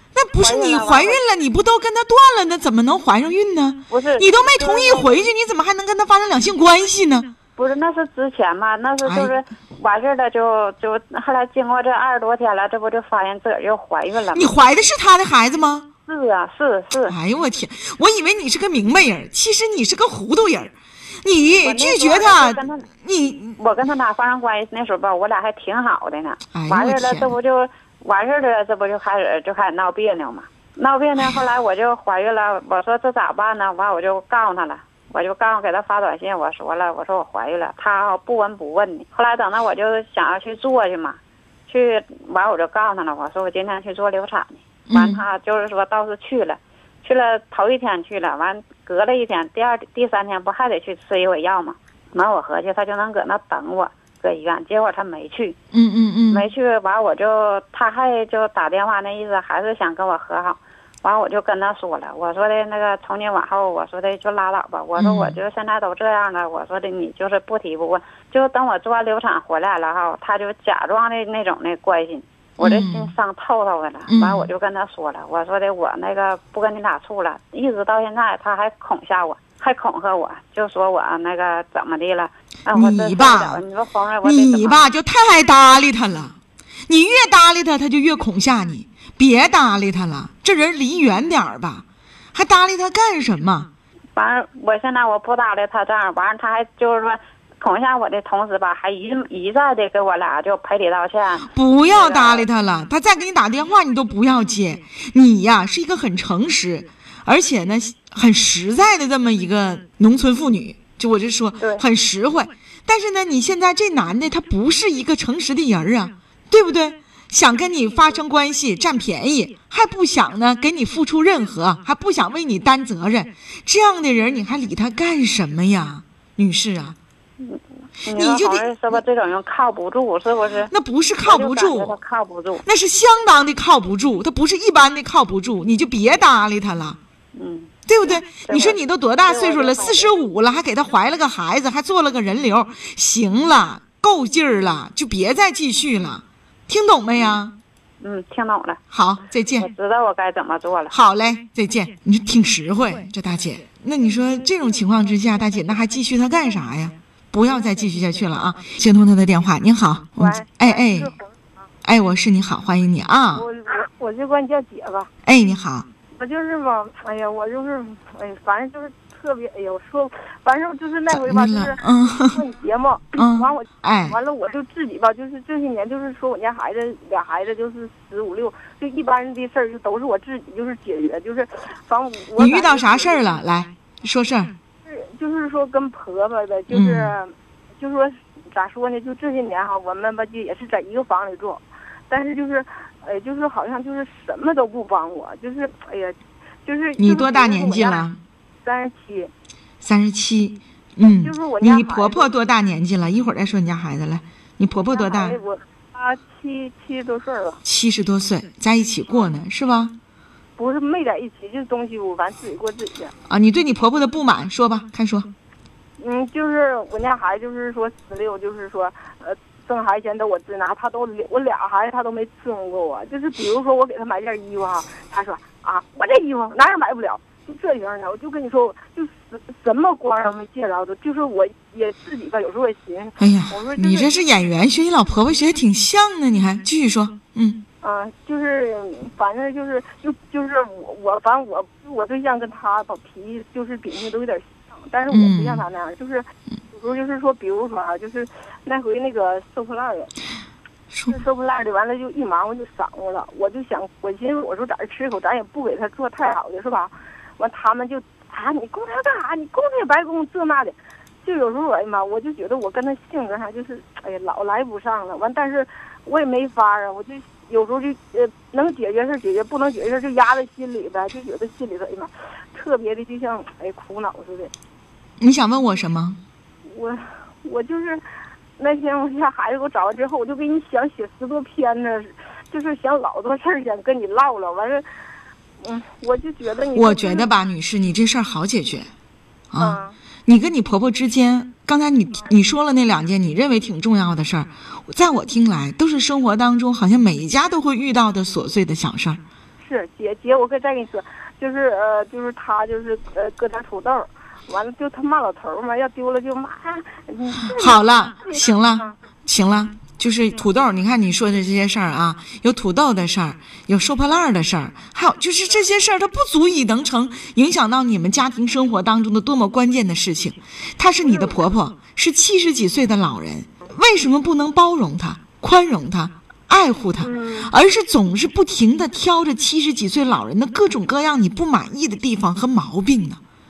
那不是你怀怀孕孕了，你不都跟他断了呢？怎么能怀上孕呢？不是 你都没同意回去，你怎么还能跟他发生两性关系呢？不是那是之前嘛，那是就哎是完事儿了就就后来经过这二十多天了，这不就发现自个儿又怀孕了你吗？怀的是他的孩子吗？是啊，是是，哎呦我天！我以为你是个明白人儿，其实你是个糊涂人儿。你我那拒时候绝就跟他你我跟他俩发生关系那时候吧，我俩还挺好的呢哎呦。完我事儿了，天这不就完事儿了，这不就开始就开始闹别扭嘛。闹别扭，后来我就怀孕了，我说这咋办呢？完我就告诉他了，我就告诉给他发短信，我说了，我说我怀孕了，他不闻不问的。后来等到我就想要去做去嘛，去完我就告诉他了，我说我今天去做流产去。完嗯他就是说倒是去了，去了头一天去了，完隔了一天，第二第三天不还得去吃一回药吗？完我合计他就能搁那等我，搁医院。结果他没去，嗯嗯嗯，没去完我就他还就打电话那意思还是想跟我和好。完我就跟他说了，我说的那个从今往后，我说的就拉倒吧。我说嗯我就现在都这样了，我说的你就是不提不问，就等我做完流产回来了哈，他就假装的那种的关心。我这心嗯伤透透的了嗯，完我就跟他说了，我说的我那个不跟你俩处了，一直到现在他还恐吓我，还恐吓我，就说我那个怎么的了，啊，我这你受不吧了，你说红瑞，我得怎你么吧就太爱搭理他了。你越搭理他，他就越恐吓你，别搭理他了，这人离远点儿吧，还搭理他干什么？完了，我现在我不搭理他这样，完了他还就是说恐吓我的同时吧，还一一再的给我俩就赔礼道歉。不要搭理他了，他再给你打电话你都不要接。你呀是一个很诚实，而且呢很实在的这么一个农村妇女，就我就说对很实惠。但是呢，你现在这男的他不是一个诚实的人儿啊，对不对？想跟你发生关系占便宜，还不想呢给你付出任何，还不想为你担责任，这样的人你还理他干什么呀，女士啊？你你就说得红瑞是不是这种人靠不住？是不是？那不是靠不我就感住觉，他靠不住。那是相当的靠不住，他不是一般的靠不住，你就别搭理他了，嗯，对不对？你说我你都多大对岁我数就了？感四觉十五了，还给他怀了个孩子，还做了个人流，行了，够劲儿了，就别再继续了，听懂没呀？嗯，听懂了，好，再我见。知道我该怎么做了。好嘞，再见。你说挺实惠，这大姐。那你说这种情况之下，大姐那还继续他干啥呀？不要再继续下去了啊！接通他的电话，您好，我们喂哎哎哎，我是你好，欢迎你啊！我我我就管你叫姐吧，哎，你好，我就是吧，哎呀，我就是，哎呀，反正就是特别，哎呀，我说，反正就是那回吧，怎就么是了？嗯。做你节目，嗯完我哎，完了我就自己吧，就是这些年就是说我家孩子俩孩子就是十五六，就一般的事儿就都是我自己就是解决，就是反正我你遇到啥事儿了？来说事儿。是就是说跟婆婆呗，就是、嗯就说咋说呢？就这些年哈，我们吧就也是在一个房里住，但是就是，哎呃，就是好像就是什么都不帮我，就是哎呀，就是你多大年纪？了？三十七，三十七。嗯就是我，家你孩婆子婆多大年纪了？一会儿再说你家孩子来。你婆婆多大哎？我啊，七七十多岁了，七十多岁，在一起过呢，是吧？不是没在一起，就是东西屋，完自己过自己的。啊，你对你婆婆的不满说吧，看说。嗯，就是我家孩子，就是说十六，就是说，呃，挣孩子钱都我自拿，他都我俩孩子他都没伺候过我。就是比如说我给他买件衣服哈，他说啊，我这衣服哪儿也买不了，就这样的。我就跟你说，就什什么光都没介绍的，就是我也自己吧，有时候也寻思，哎呀我说，就是你这是演员，学你老婆婆学的挺像呢，你还继续说。嗯，啊、就是反正就是就就是我我反正我我对象跟他吧脾气就是秉性都有点像，但是我不像他那样，就是有时候就是说，比如说啊，就是那回那个收破烂儿的。说就收破烂的，完了就一忙我就晌过了，我就想，我寻思我说在这吃口，咱也不给他做太好的是吧？完他们就啊，你供他干啥？你供他也白供，这那的。就有时候我哎呀妈，我就觉得我跟他性格上就是哎呀老来不上了。完，但是我也没法儿啊，我就有时候就呃能解决事儿解决，不能解决事儿就压在心里呗，就觉得心里头哎呀妈，特别的就像哎苦恼似的。你想问我什么？我我就是那天我家孩子给我找完之后，我就给你想写十多篇呢，就是想老多事儿想跟你唠唠。完事，嗯，我就觉得你，我觉得，吧，女士，你这事儿好解决。啊。嗯，你跟你婆婆之间，刚才你你说了那两件你认为挺重要的事儿，嗯在我听来都是生活当中好像每一家都会遇到的琐碎的小事儿。是姐姐，我可以再跟你说，就是呃，就是他就是呃搁点土豆儿，完了就他骂老头儿嘛，要丢了就骂。你这好了，行了嗯，行了，就是土豆，你看你说的这些事儿啊，有土豆的事儿，有收破烂儿的事儿，还有就是这些事儿，它不足以能成影响到你们家庭生活当中的多么关键的事情。她是你的婆婆，是七十几岁的老人，为什么不能包容她、宽容她、爱护她？嗯而是总是不停的挑着七十几岁老人的各种各样你不满意的地方和毛病呢？